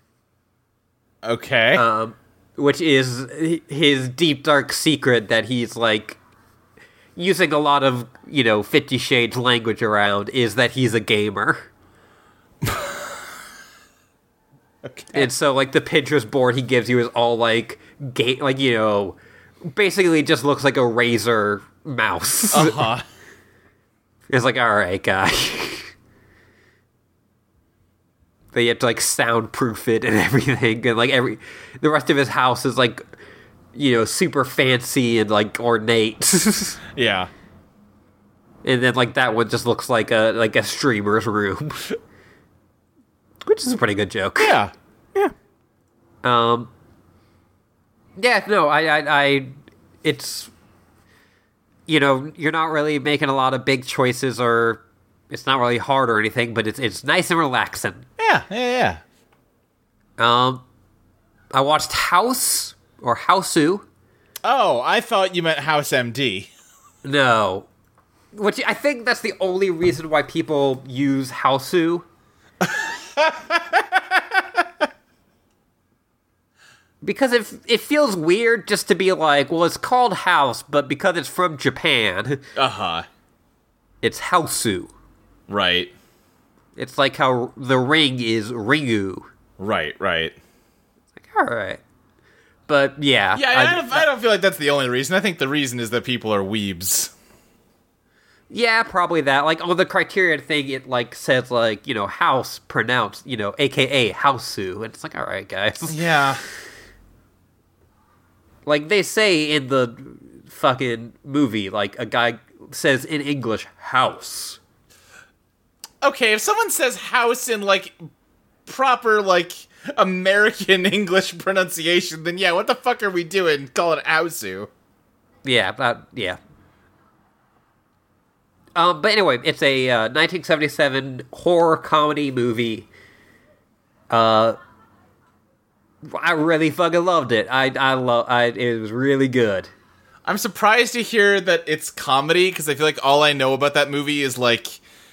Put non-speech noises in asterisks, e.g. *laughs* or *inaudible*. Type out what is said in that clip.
Okay. which is hi- his deep dark secret that he's like using a lot of you know Fifty Shades language around is that he's a gamer. Okay. And so like the Pinterest board he gives you is all like gate like you know basically just looks like a razor *laughs* mouse. Uh-huh. It's like all right, guy. *laughs* they had to like soundproof it and *laughs* everything and like every the rest of his house is like you know super fancy and like ornate. *laughs* *laughs* Yeah. and then like that one just looks like a like a streamer's room. *laughs* Which is a pretty good joke. Yeah. Yeah. Um, yeah, no, I, I, I, it's, you know, you're not really making a lot of big choices, or it's not really hard or anything, but it's it's nice and relaxing. Yeah. Yeah. Yeah. Um, I watched House or Houseu. Oh, I thought you meant House MD. No, which I think that's the only reason why people use Houseu. because it it feels weird just to be like, well, it's called House, but because it's from Japan, *laughs* Uh huh. it's Houseu. Right. It's like how the ring is Ringu. Right. Right. Like, all right, but yeah, Yeah, I, I, don't, I don't feel like that's the only reason. I think the reason is that people are weebs. Yeah, probably that. Like on the Criterion thing, it like says like you know house pronounced you know AKA Houseu, and it's like all right, guys. Yeah. Like they say in the fucking movie, like a guy says in English house. Okay, if someone says house in like proper like American *laughs* English pronunciation, then yeah, what the fuck are we doing? Call it Ausu. Yeah, that yeah. Um, but anyway, it's a uh, 1977 horror comedy movie. Uh, I really fucking loved it. I I love. I it was really good. I'm surprised to hear that it's comedy because I feel like all I know about that movie is like